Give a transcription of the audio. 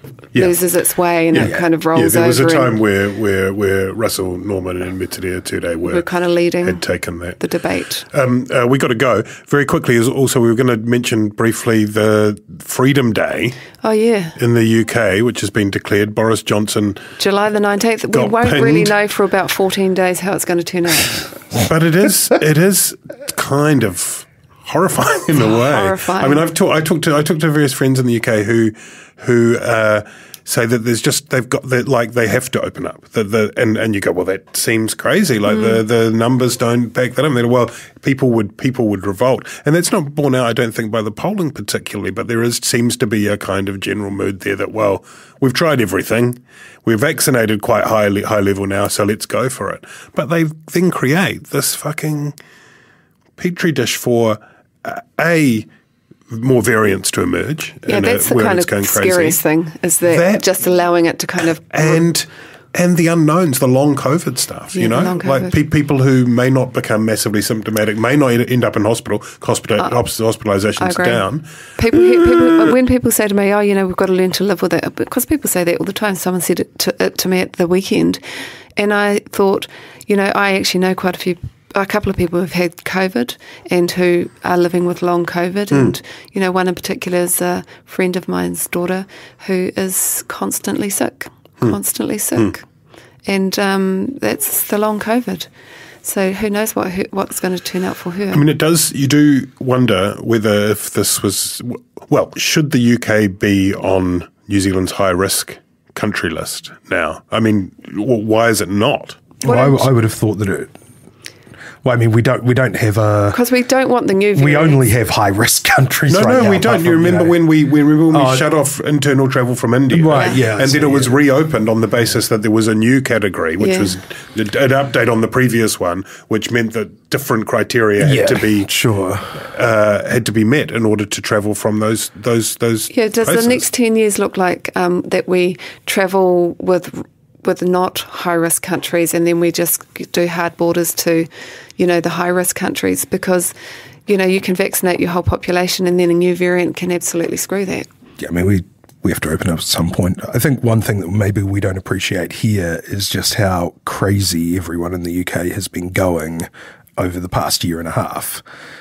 yeah. loses its way and yeah. it kind of rolls over. Yeah, there was a time where, where, where Russell Norman and Metiria Turei were, were kind of leading had taken that the debate. Um, uh, we got to go very quickly. Is also, we were going to mention briefly the Freedom Day. Oh yeah, in the UK, which has been declared. Boris Johnson, July the nineteenth. We won't pinned. really know for about fourteen days how it's going to turn out. but it is it is kind of horrifying in a way. Horrifying. I mean, I've talked. I talked to I talked to various friends in the UK who who uh, say that there's just they've got that like they have to open up. The, the and and you go, well, that seems crazy. Like mm. the the numbers don't back that up. They're, well, people would people would revolt, and that's not borne out, I don't think, by the polling particularly. But there is seems to be a kind of general mood there that well, we've tried everything. We're vaccinated quite high high level now, so let's go for it. But they then create this fucking petri dish for a more variants to emerge. Yeah, that's a, the kind of scariest crazy. thing is that, that, just allowing it to kind of and and the unknowns, the long COVID stuff. Yeah, you know, like pe- people who may not become massively symptomatic, may not end up in hospital. Hospital uh, hospitalizations down. People, people, when people say to me, "Oh, you know, we've got to learn to live with it," because people say that all the time. Someone said it to, it to me at the weekend, and I thought, you know, I actually know quite a few a couple of people who've had COVID and who are living with long COVID. Mm. And, you know, one in particular is a friend of mine's daughter who is constantly sick, mm. constantly sick. Mm. And um, that's the long COVID. So who knows what what's going to turn out for her? I mean, it does. You do wonder whether if this was well, should the UK be on New Zealand's high risk country list now? I mean, why is it not? Well, I, I, would have thought that it well, I mean, we don't we don't have a because we don't want the new. We only have high risk countries. No, right no, now, we don't. You remember you know, when we, we remember when we oh, shut off internal travel from India, right? Yeah, and then it was yeah. reopened on the basis that there was a new category, which yeah. was an update on the previous one, which meant that different criteria had yeah, to be sure uh, had to be met in order to travel from those those those. Yeah. Does places. the next ten years look like um, that we travel with? With not high risk countries, and then we just do hard borders to, you know, the high risk countries because, you know, you can vaccinate your whole population, and then a new variant can absolutely screw that. Yeah, I mean, we we have to open up at some point. I think one thing that maybe we don't appreciate here is just how crazy everyone in the UK has been going over the past year and a half.